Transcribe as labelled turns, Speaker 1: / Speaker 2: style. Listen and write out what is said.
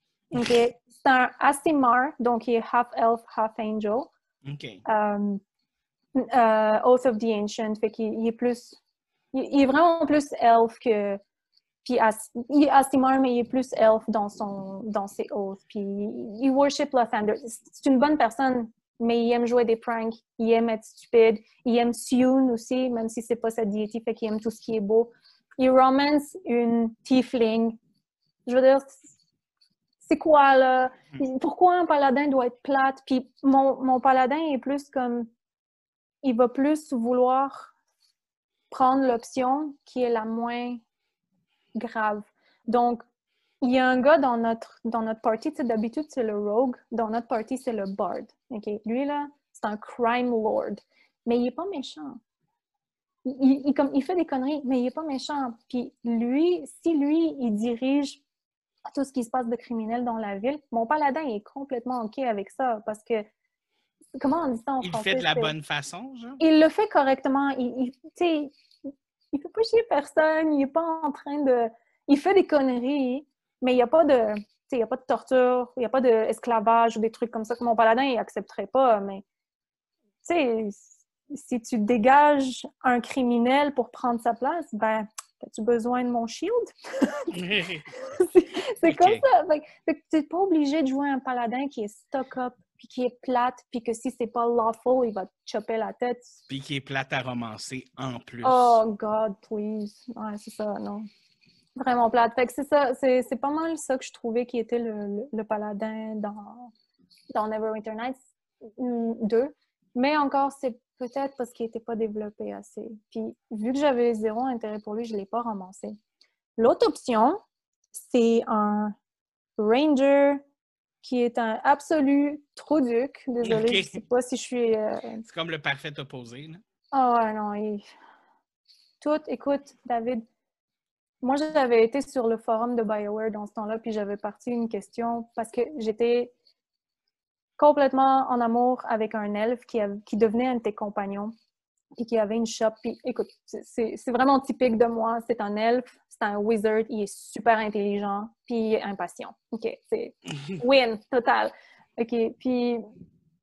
Speaker 1: Ok, c'est un Asimar, donc il est half elf, half angel.
Speaker 2: OK.
Speaker 1: Euh, euh, Oath of the Ancient, fait qu'il il est plus. Il, il est vraiment plus elf que. Puis il est Asimar, mais il est plus elf dans, son, dans ses oaths. Puis il, worship Lathander. C'est une bonne personne, mais il aime jouer des pranks, il aime être stupide, il aime Sioun aussi, même si c'est pas sa deity, fait qu'il aime tout ce qui est beau. Il romance une tiefling. Je veux dire, c'est quoi là? Pourquoi un paladin doit être plate? Puis mon, mon paladin est plus comme. Il va plus vouloir prendre l'option qui est la moins grave. Donc, il y a un gars dans notre, dans notre party, tu sais, d'habitude, c'est le rogue. Dans notre party, c'est le bard. OK? Lui, là, c'est un crime lord. Mais il est pas méchant. Il, il- il- comme, il fait des conneries, mais il est pas méchant. Puis lui, si lui, il dirige tout ce qui se passe de criminel dans la ville, mon paladin est complètement OK avec ça parce que, comment on dit ça en
Speaker 2: Il le
Speaker 1: français?
Speaker 2: fait de la bonne façon, genre?
Speaker 1: il le fait correctement. Il, il, tu sais, il fait pas chier personne. Il est pas en train de. Il fait des conneries, mais il n'y a pas de. tu sais, Il n'y a pas de torture, il n'y a pas d'esclavage ou des trucs comme ça que mon paladin il accepterait pas, mais tu sais, si tu dégages un criminel pour prendre sa place, ben, as-tu besoin de mon shield? c'est comme ça. tu n'es pas obligé de jouer un paladin qui est stock-up, puis qui est plate, puis que si c'est pas lawful, il va te chopper la tête.
Speaker 2: Puis qui est plate à romancer en plus.
Speaker 1: Oh God, please. Ouais, c'est ça, non. Vraiment plate. Fait que c'est ça, c'est pas mal ça que je trouvais qui était le, le, paladin dans, dans Neverwinter Nights 2. Mais encore, c'est peut-être parce qu'il n'était pas développé assez. Puis, vu que j'avais zéro intérêt pour lui, je ne l'ai pas romancé. L'autre option, c'est un Ranger qui est un absolu trop duc. Désolée, je ne sais pas si je suis. Euh,
Speaker 2: c'est comme le parfait opposé. Là.
Speaker 1: Ah ouais, non. Tout, écoute, David, moi, j'avais été sur le forum de BioWare dans ce temps-là, puis j'avais parti une question parce que j'étais complètement en amour avec un elfe qui, qui devenait un de tes compagnons et qui avait une shop. Puis écoute, c'est vraiment typique de moi. C'est un elfe, c'est un wizard, il est super intelligent, puis impatient. OK, c'est win, total. OK, puis...